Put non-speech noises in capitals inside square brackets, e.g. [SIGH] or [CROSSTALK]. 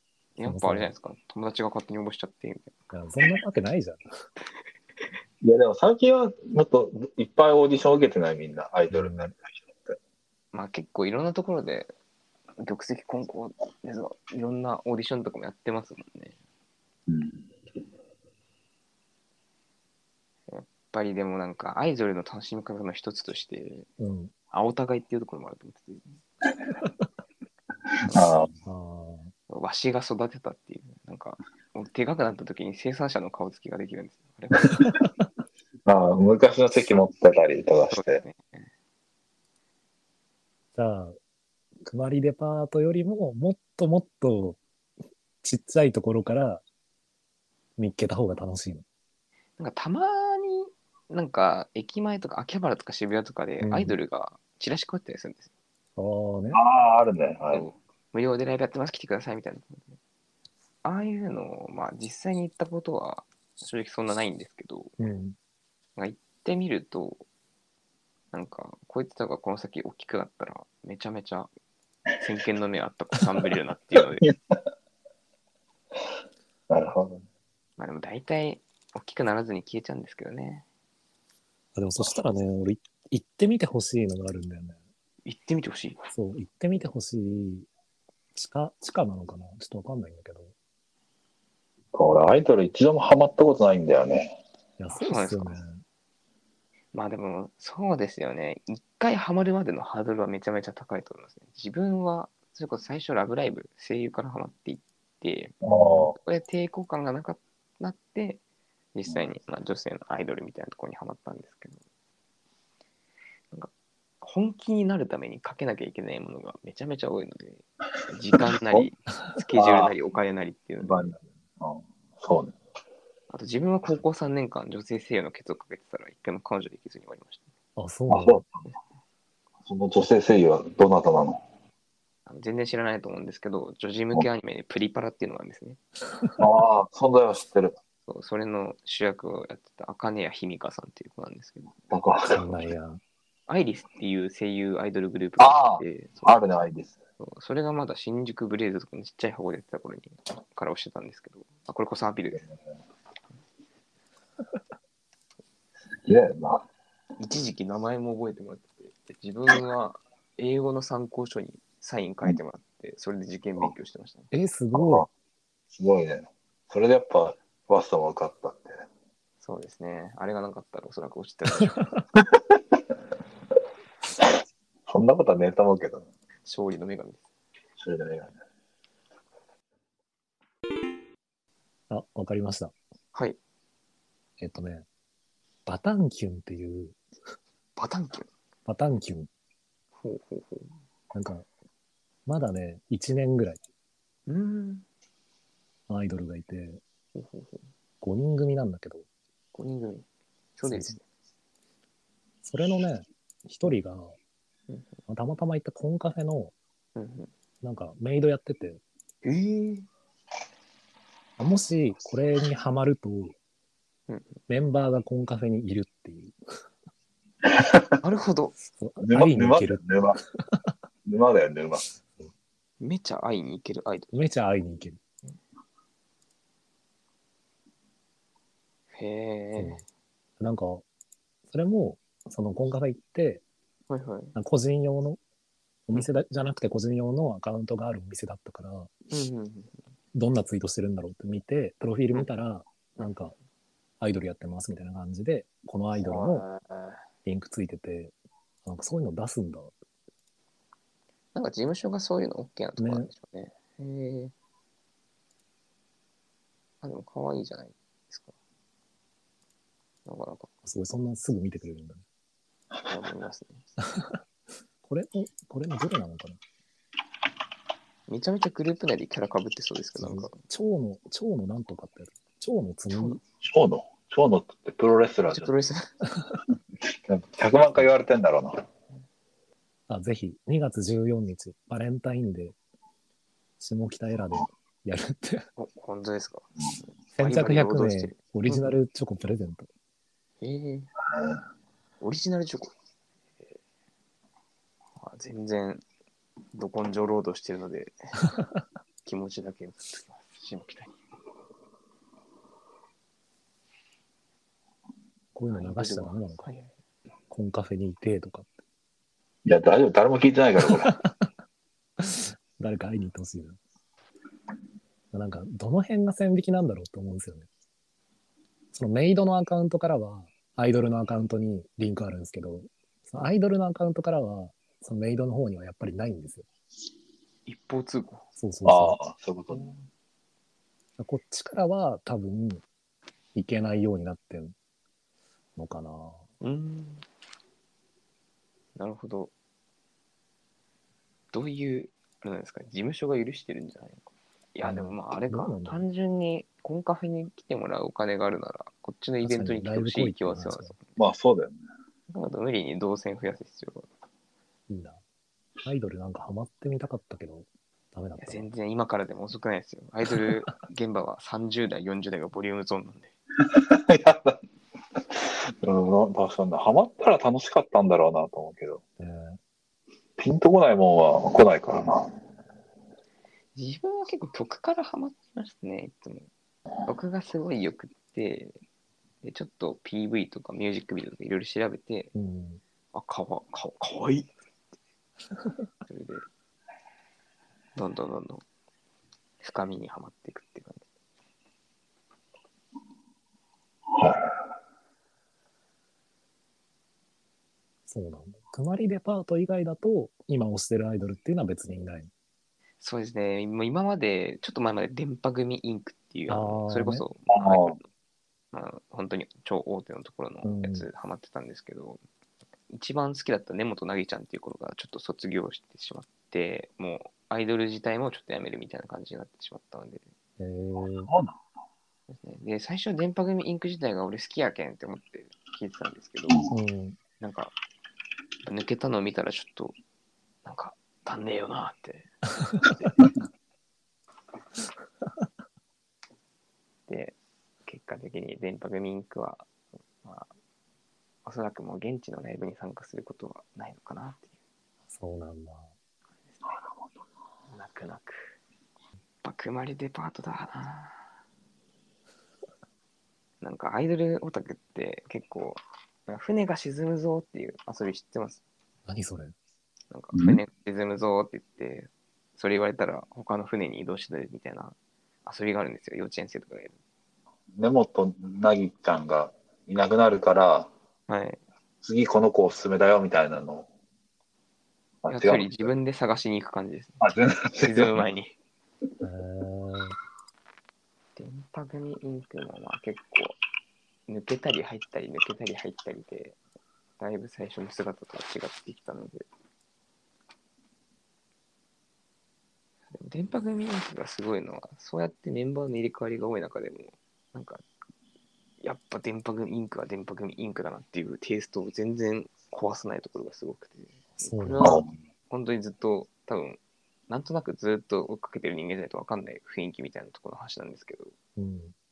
やっぱあれじゃないですか友達が勝手に応募しちゃってみたいいやそんなわけないじゃん。いや、でも最近はもっといっぱいオーディション受けてないみんな、アイドルになりたい人って。なまあ結構いろんなところで玉石混交ですがいろんなオーディションとかもやってますもんねうん。やっぱりでもなんかアイドルの楽しみ方の一つとしてうん。あお互いっていうところもあると思っててああ、あーわしが育てたっていう、なんか、俺、でかくなった時に生産者の顔つきができるんですよ。あれはああ昔の席持ってたりとかそうしですて。ね。じゃあ、くまりデパートよりも、もっともっと、ちっちゃいところから見っけた方が楽しいの。なんか、たまに、なんか、駅前とか秋葉原とか渋谷とかでう、んアイドルがチラシ配ったりするんですよ。ああねあ。あ、あるね。はい。無料でライブやってます、来てくださいみたいな。ああいうのを、まあ、実際に行ったことは、正直そんなないんですけど、行うん。ってみると、なんか、こいつらがこの先大きくなったら、めちゃめちゃ、先見の目あった子さんぶりるなっていうので、 [LAUGHS] なるほど。まあでも大体大きくならずに消えちゃうんですけどね。あでもそしたらね、俺、い行ってみてほしいのがあるんだよね。行ってみてほしい。そう、行ってみてほしい。地下、地下なのかなちょっとわかんないんだけど。い俺、アイドル一度もハマったことないんだよね。や、そうっすよね。まあでもそうですよね。一回ハマるまでのハードルはめちゃめちゃ高いと思いますね。自分はそれこそ最初ラブライブ声優からハマっていって、ああ、これ抵抗感がなかなって実際にまあ女性のアイドルみたいなところにハマったんですけど、なんか本気になるためにかけなきゃいけないものがめちゃめちゃ多いの [LAUGHS] で、時間な [LAUGHS] りスケジュールなりお金なりっていうのがうんそうね。あと自分は高校3年間女性声優のケツをかけてたら一回も彼女できずに終わりました。あ、そうあ、なそんうだ。だったんだ。その女性声優はどなたなのあの全然知らないと思うんですけど、女児向けアニメでプリパラっていうのがあるんですね。ああ、存在は知ってる。そうそれの主役をやってた茜谷ひみかさんっていう子なんですけど、だかわからんないや。アイリスっていう声優アイドルグループがあって、そうあるね、アイリス。そうそれがまだ新宿ブレイズとかのちっちゃい箱でやってた頃にから押してたんですけど、あこれこそアピールです。いや、な。一時期名前も覚えてもらってて、自分は英語の参考書にサイン書いてもらって、それで受験勉強してました、ね。え、すごい。すごいね。それでやっぱ、ファーストも受かったってね。そうですね。あれがなかったらおそらく落ちてたでしょう。 [LAUGHS] そんなことはねえと思うけどね。勝利の女神です。それでね。あ、わかりました。はい。えっとね、バタンキュンっていう、バタンキュン。バタンキュン。ほうほうほ。なんか、まだね、1年ぐらいううーん。アイドルがいて、ほうほうほ5人組なんだけど、う。5人組。そうですね。それのね、1人がうん、たまたま行ったコンカフェの、うんうんなんかメイドやってて、えー、もしこれにハマるとうん、メンバーがコンカフェにいるっていう、なるほ [LAUGHS] ど。そう沼、会いに行沼けだよる、。沼。沼だよ、沼。めちゃ会いに行けるアイドめちゃ会いに行ける。ル。へえ。なんか、それも、そのコンカフェ行って、はいはい。あ個人用のお店だ、じゃなくて個人用のアカウントがあるお店だったから、うんうんうん。どんなツイートしてるんだろうって見て、プロフィール見たら、なんか、アイドルやってますみたいな感じで、このアイドルのリンクついてて、なんかそういうの出すんだ。なんか事務所がそういうの OK なとこなんでしょうね。へえ。あ、でも可愛いじゃないですか。なかなかすごい、そんなすぐ見てくれるんだね。思いますね。 [LAUGHS] これ、おこれのどれなのかなめちゃめちゃグループ内でキャラ被ってそうですけど、なんか。蝶の、蝶のなんとかってやつ。蝶のつむ蝶野蝶野ってプロレスラーちじょゃプロレス、ん。100万回言われてんだろうな。あ、ぜひ、2月14日、バレンタインデー、下北エラでやるって。お本当ですか。先着今労100働して名る、オリジナルチョコプレゼント。へえ。オリジナルチョコ。あ全然、ど根性労働してるの [LAUGHS] で、気持ちだけ移ってきます。下北に。こういうの流しちゃダメなのか。はいはいコンカフェにいてとか。いや、大丈夫。誰も聞いてないから、これ。誰か会いに行ってほしいな。なんか、どの辺が線引きなんだろうと思うんですよね。そのメイドのアカウントからは、アイドルのアカウントにリンクあるんですけど、そのアイドルのアカウントからは、そのメイドの方にはやっぱりないんですよ。一方通行。そうそうあそあ、そういうことね。う。こっちからは多分、いけないようになってんのかな。うーん。なるほど。どういう、あれなんですか、事務所が許してるんじゃないのか。いや、でもまあ、あれどかうなん、だろう単純にコンカフェに来てもらうお金があるなら、こっちのイベントに来てほしい気はするんですよ。まあ、そうだよね。なんか無理に動線増やす必要が。いいな。アイドルなんかハマってみたかったけど、ダメだっいやたな。全然今からでも遅くないですよ。アイドル現場は30代、40代がボリュームゾーンなんで。やだ。うん、確かに、ハマったら楽しかったんだろうなと思うけど、えーピンとこないもんは来ないからな。自分は結構曲からハマってますね、いつも。僕がすごいよくって、でちょっと PV とかミュージックビデオとかいろいろ調べて、うん。あ、かわ、かわ、かわいい。それで、どんどんどんどん、深みにはまっていくって感じ。そうなんだ。くまりデパート以外だと、今推してるアイドルっていうのは別にいない。そうですね、もう今まで、ちょっと前まで、電波組インクっていう、あのあーそれこそ、あーはいまあ、本当に超大手のところのやつ、ハマってたんですけど、一番好きだった根本凪ちゃんっていう子が、ちょっと卒業してしまって、もう、アイドル自体もちょっとやめるみたいな感じになってしまったので、へえー。そうなですねで最初電波組インク自体が俺好きやけんって思って聞いてたんですけどうん。なんか抜けたのを見たらちょっとなんか足んねえよなってで結果的に電波組インクは、まあ、おそらくもう現地のライブに参加することはないのかなっていそうなんだ。う泣く泣くやっぱくまりデパートだななんかアイドルオタクって結構なんか船が沈むぞっていう遊び知ってます何それ。なんかうん船沈むぞって言って、それ言われたら他の船に移動してるみたいな遊びがあるんですよ、幼稚園生とかがやる。根本なぎちゃんがいなくなるから、はい。次この子おすすめだよみたいなの。あ、やっ違ぱうりの。自分で探しに行く感じ [LAUGHS] です、あ、全ね。然沈む前に。えー、電波組インクもまあ結構抜けたり入ったり抜けたり入ったりで、だいぶ最初の姿とは違ってきたので。でも電波組インクがすごいのは、そうやってメンバーの入れ替わりが多い中でも、なんか、やっぱ電波組インクは電波組インクだなっていうテイストを全然壊さないところがすごくて、そうこれなんだ。は本当にずっと多分、なんとなくずっと追っかけてる人間じゃないと分かんない雰囲気みたいなところの話なんですけど、うん。うん